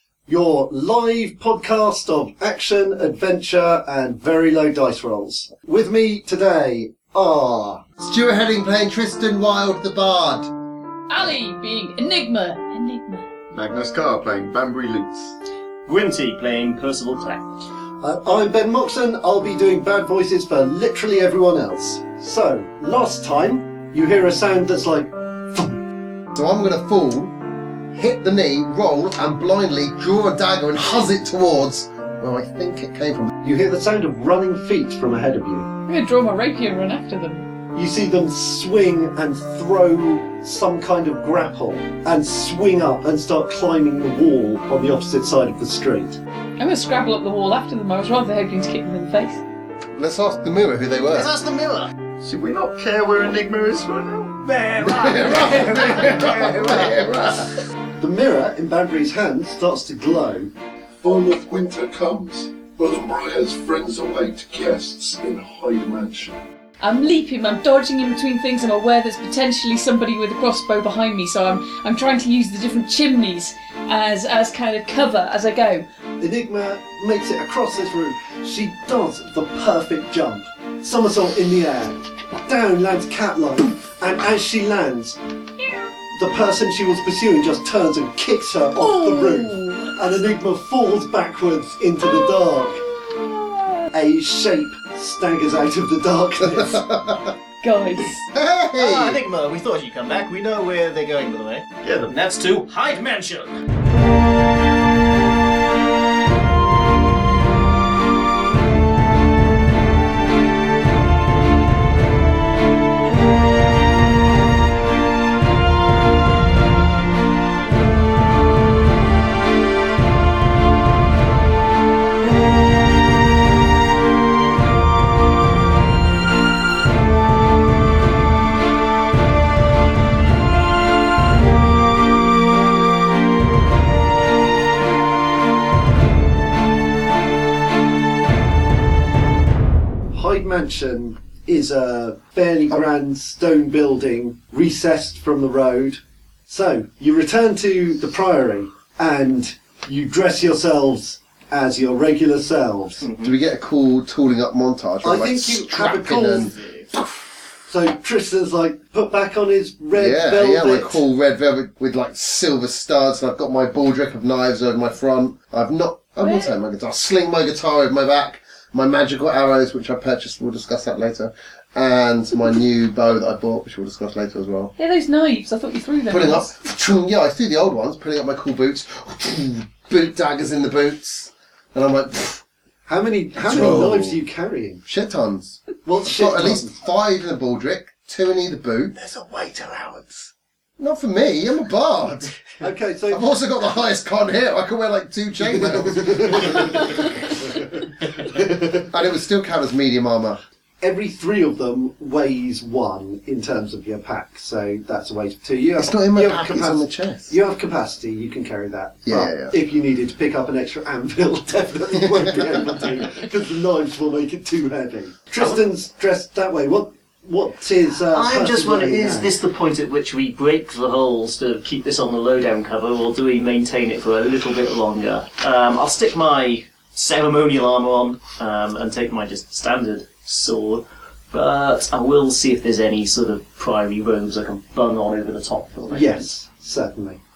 your live podcast of action, adventure, and very low dice rolls. With me today are. Stuart Heading playing Tristan Wilde the Bard. Ali being Enigma. Enigma. Magnus Carr playing Banbury Lutes. Grimty playing Percival Cleft. Uh, I'm Ben Moxon, I'll be doing bad voices for literally everyone else. So, last time, you hear a sound that's like. So I'm going to fall, hit the knee, roll, and blindly draw a dagger and huzz it towards where I think it came from. You hear the sound of running feet from ahead of you. I'm gonna draw my rapier and run after them. You see them swing and throw some kind of grapple and swing up and start climbing the wall on the opposite side of the street. I'm gonna scrabble up the wall after them. I was rather hoping to kick them in the face. Let's ask the mirror who they were. the mirror. Should we not care where Enigma is right now? mirror. The mirror in Banbury's hand starts to glow. Bournemouth winter comes. Bullumbria's friends await guests in Hyde Mansion. I'm leaping, I'm dodging in between things. I'm aware there's potentially somebody with a crossbow behind me, so I'm I'm trying to use the different chimneys as as kind of cover as I go. Enigma makes it across this room. She does the perfect jump, somersault in the air. Down lands Catline, and as she lands, the person she was pursuing just turns and kicks her off the roof, and Enigma falls backwards into the dark. A shape staggers out of the darkness. Guys, Oh, Ah, hey! Enigma, we thought you'd come back. We know where they're going, by the way. Yeah, And the that's to Hyde Mansion. Hyde Mansion is a fairly grand stone building recessed from the road. So you return to the Priory and you dress yourselves as your regular selves. Do we get a cool tooling up montage? I where I'm, like, think you have a strapping cool. and- So Tristan's like put back on his red Yeah, velvet. yeah, my cool red velvet with like silver studs, and I've got my baldric of knives over my front. I've not. I will take my guitar. I'll sling my guitar over my back. My magical arrows, which I purchased, we'll discuss that later, and my new bow that I bought, which we'll discuss later as well. yeah, those knives. I thought you threw them. Putting up, yeah, I threw the old ones. Putting up my cool boots, boot daggers in the boots, and I'm like, How many how Draw. many knives are you carrying? shit tons. Well, shit. Got at least five in the baldric, two in either boot. There's a weight allowance. Not for me. I'm a bard. Okay, I've so also got the highest con here. I can wear like two chainmails. and it would still count as medium armour. every three of them weighs one in terms of your pack. So that's a weight of two. You have, It's not in my you have pack, it's on capaci- the chest. You have capacity, you can carry that. Yeah, But yeah, If you needed to pick up an extra anvil, definitely you won't be able to, because the knives will make it too heavy. Tristan's dressed that way. What? What is? Uh, I'm just Percy wondering, wearing is now? this the point at which we break the holes to keep this on the lowdown cover, or do we maintain it for a little bit longer? Um, I'll stick my ceremonial armour on um, and take my just standard sword, but I will see if there's any sort of priory robes I can bung on over the top. for the Yes, certainly.